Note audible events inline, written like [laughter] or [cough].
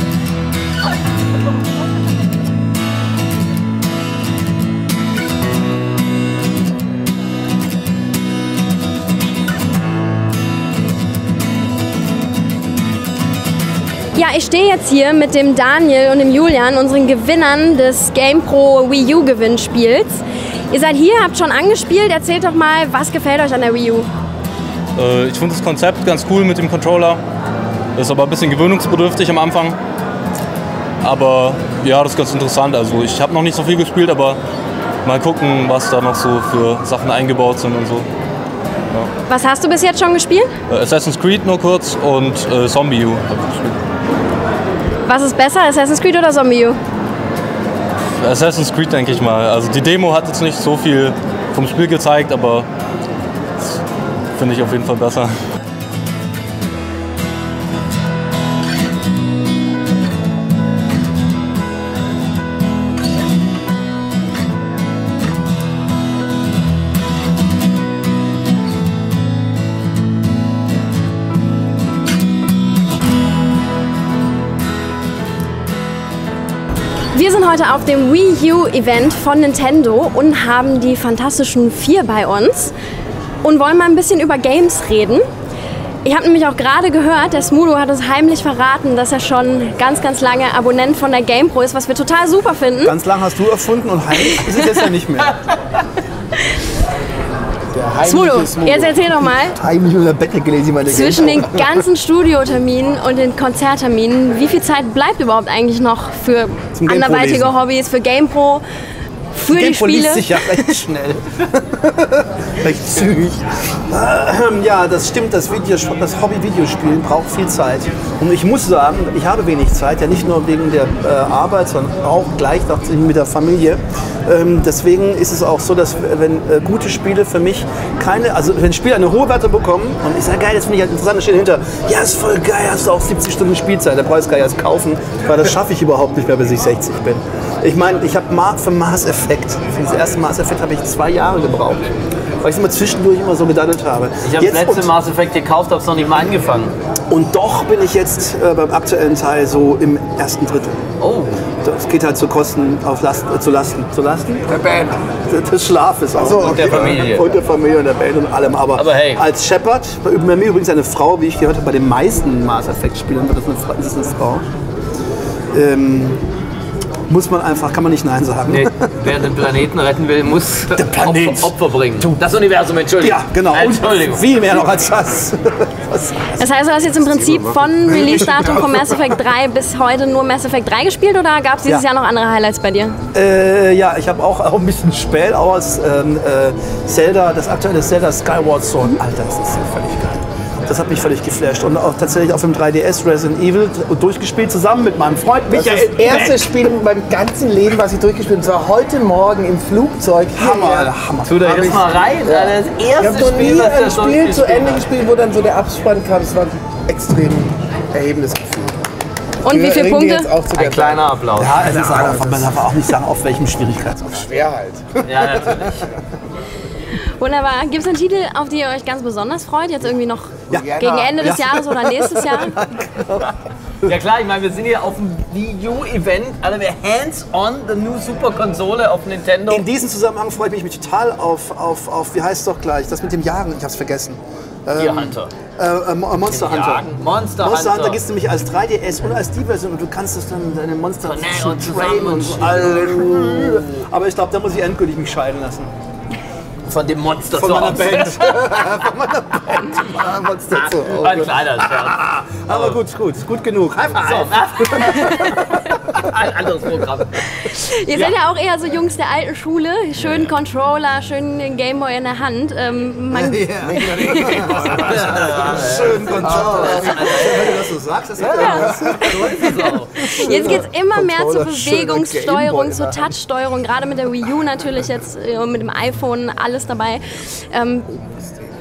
Ich stehe jetzt hier mit dem Daniel und dem Julian, unseren Gewinnern des GamePro Wii U Gewinnspiels. Ihr seid hier, habt schon angespielt. Erzählt doch mal, was gefällt euch an der Wii U? Äh, ich finde das Konzept ganz cool mit dem Controller. Ist aber ein bisschen gewöhnungsbedürftig am Anfang. Aber ja, das ist ganz interessant. Also ich habe noch nicht so viel gespielt, aber mal gucken, was da noch so für Sachen eingebaut sind und so. Was hast du bis jetzt schon gespielt? Äh, Assassin's Creed nur kurz und äh, Zombie U habe ich gespielt. Was ist besser, Assassin's Creed oder Zombie? Assassin's Creed denke ich mal. Also die Demo hat jetzt nicht so viel vom Spiel gezeigt, aber finde ich auf jeden Fall besser. Heute auf dem Wii U Event von Nintendo und haben die Fantastischen Vier bei uns und wollen mal ein bisschen über Games reden. Ich habe nämlich auch gerade gehört, der Smudo hat uns heimlich verraten, dass er schon ganz, ganz lange Abonnent von der GamePro ist, was wir total super finden. Ganz lang hast du erfunden und heimlich ist es jetzt ja nicht mehr. [laughs] Smudo, jetzt erzähl doch mal, Heimlich unter Bett gelesen, meine zwischen den ganzen Studioterminen und den Konzertterminen, wie viel Zeit bleibt überhaupt eigentlich noch für anderweitige. Hobbys, für GamePro, für die Gamepro Spiele? liest sich ja recht schnell. [laughs] recht zügig. Ähm, Ja, das stimmt. Das, Video, das Hobby-Videospielen braucht viel Zeit. Und ich muss sagen, ich habe wenig Zeit. Ja, nicht nur wegen der äh, Arbeit, sondern auch gleich noch mit der Familie. Ähm, deswegen ist es auch so, dass wenn äh, gute Spiele für mich keine, also wenn Spiele eine hohe Werte bekommen und ich sage, geil, das finde ich halt interessant, da steht hinter, ja, ist voll geil, hast du auch 70 Stunden Spielzeit, da brauchst du gar nicht erst kaufen, weil das schaffe ich überhaupt nicht mehr, bis ich 60 bin. Ich meine, ich habe für Mass Effect, für das erste Mass Effect habe ich zwei Jahre gebraucht, weil ich immer zwischendurch immer so gedaddelt habe. Ich habe das letzte Mass Effect gekauft, habe es noch nicht mal angefangen. und doch bin ich jetzt äh, beim aktuellen Teil so im ersten Drittel. Oh, Das geht halt zu Kosten, auf Lasten, äh, zu Lasten, zu Lasten Der Band. des Schlafes auch. so, und der Familie. Und der Familie und der Band und allem. Aber, Aber hey. als Shepard, bei mir übrigens eine Frau, wie ich gehört habe, bei den meisten Mass Effect Spielern wird das eine, Fra- das ist eine Frau. Ähm, muss man einfach, kann man nicht Nein sagen. nee, wer den Planeten retten will, muss Planet. Opfer, Opfer bringen. Das Universum, Entschuldigung. Ja, genau. Entschuldigung. Und viel mehr noch als das. Das heißt, du hast jetzt im Prinzip von Release-Datum von Mass Effect 3 bis heute nur Mass Effect 3 gespielt oder gab es dieses Ja. Jahr noch andere Highlights bei dir? Äh, ja, ich habe auch, auch ein bisschen spät aus ähm, äh, Zelda, das aktuelle Zelda Skyward Sword. Alter, das ist ja völlig geil. Das hat mich völlig geflasht. Und auch tatsächlich auf dem 3DS Resident Evil durchgespielt, zusammen mit meinem Freund Das Michael. erste Spiel in meinem ganzen Leben, was ich durchgespielt habe, war heute Morgen im Flugzeug. Hammer. Alter, Hammer. Tu da jetzt ich- mal rein. Ja. Das Ich erste habe noch nie Spiel, ein Spiel zu Ende hat. gespielt, wo dann so der Abspann kam. Es war ein extrem erhebendes Gefühl. Und wie viele Punkte? Jetzt auch zu der Ein kleiner Applaus. Ja, es ist Ahnung, man darf auch nicht sagen, auf welchem Schwierigkeitsgrad. Schwer halt. Ja, natürlich. [laughs] Wunderbar. Gibt es einen Titel, auf die ihr euch ganz besonders freut? Jetzt irgendwie noch Ja. gegen Ende des Ja. Jahres oder nächstes Jahr? [laughs] Ja klar, ich meine, wir sind hier auf dem Wii U Event, alle wir hands-on, the new Super Konsole auf Nintendo. In diesem Zusammenhang freue ich mich total auf, auf, auf, wie heißt es doch gleich, das mit dem Jagen, ich habe es vergessen. Deer Hunter. Äh, äh, Mo- Monster Hunter. Jagen. Monster, Monster Hunter Hunter. gibt es nämlich als 3DS und als die Version und du kannst es dann deine Monster trainen und so. zusammen. Alle- Aber ich glaube, da muss ich endgültig mich scheiden lassen. Von dem Monster Von zu. Band. [laughs] Von meiner Band. Monster zu War ein kleiner Scherz. [laughs] Aber gut, gut, gut genug. High five. [laughs] Ein anderes Programm. Ihr seid ja auch eher so Jungs der alten Schule. Schön Controller, schön den Gameboy in der Hand. Ähm, man, Schön Controller. Wenn du das so sagst, das ja. So auch. Jetzt geht es immer mehr zur Bewegungssteuerung, zur? Touchsteuerung, gerade mit der Wii U natürlich jetzt, äh, mit dem iPhone, alles dabei. Ähm,